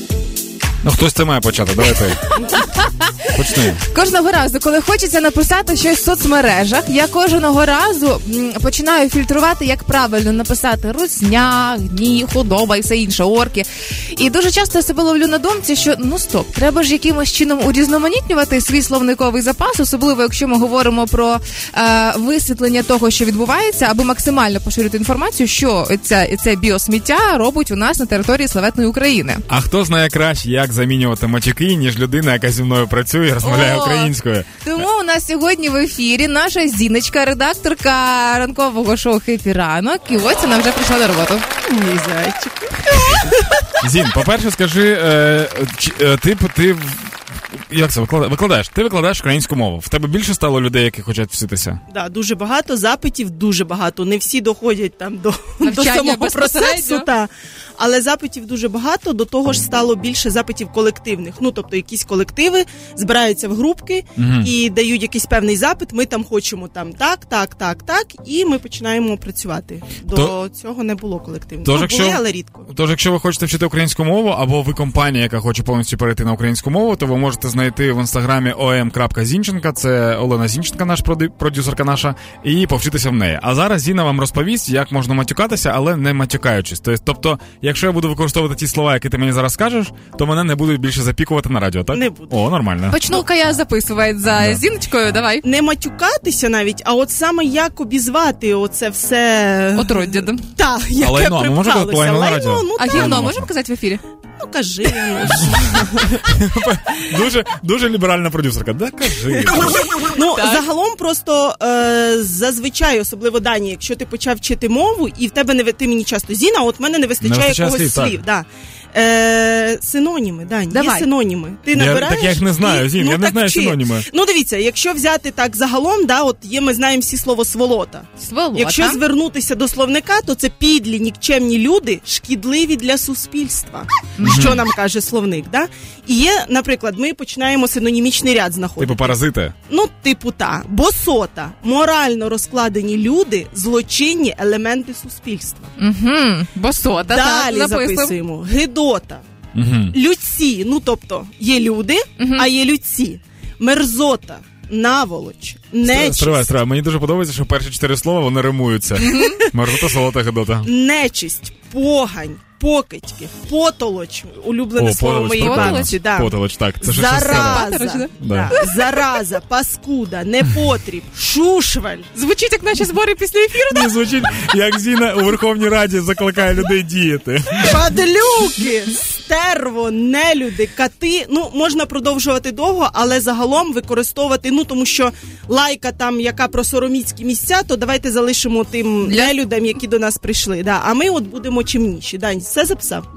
Ну, хтось це має почати, давайте. Почни. Кожного разу, коли хочеться написати щось в соцмережах, я кожного разу м, починаю фільтрувати, як правильно написати русня, гні, худоба і все інше, орки. І дуже часто я себе ловлю на думці, що ну стоп, треба ж якимось чином урізноманітнювати свій словниковий запас, особливо якщо ми говоримо про е, висвітлення того, що відбувається, аби максимально поширити інформацію, що ця це біосміття робить у нас на території славетної України. А хто знає краще, як замінювати матюки, ніж людина, яка зі мною працює і розмовляє О. українською? Тому у нас сьогодні в ефірі наша зіночка, редакторка ранкового шоу «Хеппі ранок». І ось вона вже прийшла на роботу. Мій зайчик. Зін, по-перше, скажи, е, чи- е, ти, ти в- як це викладаєш? викладаєш? Ти викладаєш українську мову. В тебе більше стало людей, які хочуть вчитися? Да, дуже багато запитів, дуже багато. Не всі доходять там до, до Навчання самого безпосередньо. процесу. Та. Але запитів дуже багато. До того ж стало більше запитів колективних. Ну тобто, якісь колективи збираються в групки і дають якийсь певний запит. Ми там хочемо там так, так, так, так. І ми починаємо працювати. До То- цього не було колективних. Тож, ну, якщо- були, але рідко. Тож, якщо ви хочете вчити українську мову, або ви компанія, яка хоче повністю перейти на українську мову, то ви можете знайти в інстаграмі om.zinchenka, це Олена Зінченка, наш проди- продюсерка наша, і повчитися в неї. А зараз Зіна вам розповість, як можна матюкатися, але не матюкаючись. Тобто- Тобто, якщо я буду використовувати ті слова, які ти мені зараз скажеш, то мене не будуть більше запікувати на радіо, так? Не буду. О, нормально. Почну-ка я записувати за зіночкою, давай. Не матюкатися навіть, а от саме як обізвати оце все Отроддя. да. Та, яке лайно, ну, ми можемо припхалося. лайно на Лайно, радіо? ну А так, гівно можна. можемо казати в ефірі? ну кажи. ну, Дуже, дуже ліберальна продюсерка. Да кажи. Ну загалом просто е, зазвичай, особливо дані, якщо ти почав вчити мову, і в тебе не ви- ти мені часто Зіна, от в мене не вистачає, Не вистачає якогось слів, слів. да. Е, синоніми, Дань, Давай. є синоніми. Ти Я- набираєш. так я їх не знаю, і- Зін, ну, я не так знаю вчи. синоніми. Ну дивіться, якщо взяти так загалом, да, от є, ми знаємо всі слово сволота. Сволота. Якщо звернутися до словника, то це підлі, нікчемні люди, шкідливі для суспільства. Що нам каже словник, да? І є, наприклад, ми починаємо синонімічний ряд знаходити. Типу паразити. Ну, типу, та босота, морально розкладені люди, злочинні елементи суспільства. Угу. Босота, так, Далі записуємо. записуємо гидота, Угу. людці. Ну тобто є люди, а є людці, мерзота, наволоч, нечисть. Стривай, стривай. Мені дуже подобається, що перші чотири слова вони римуються. Мерзота, солота, гедота. нечисть, погань, покидьки, потолоч, улюблене О, слово потолоч, моєї прикольно. бабці, да. Потолоч, так. Це ж щось старе. Потолоч, да? Зараза, да. зараза, паскуда, непотріб, шушваль. Звучить, як наші збори після ефіру. Мені звучить, як Зіна у Верховній Раді закликає людей діяти. Падлюки, стерво, нелюди, кати. Ну можна продовжувати довго, але загалом використовувати. Ну тому що лайка там, яка про сороміцькі місця, то давайте залишимо тим нелюдам, які до нас прийшли. Да, а ми от будемо чимніші. Дань, все записав.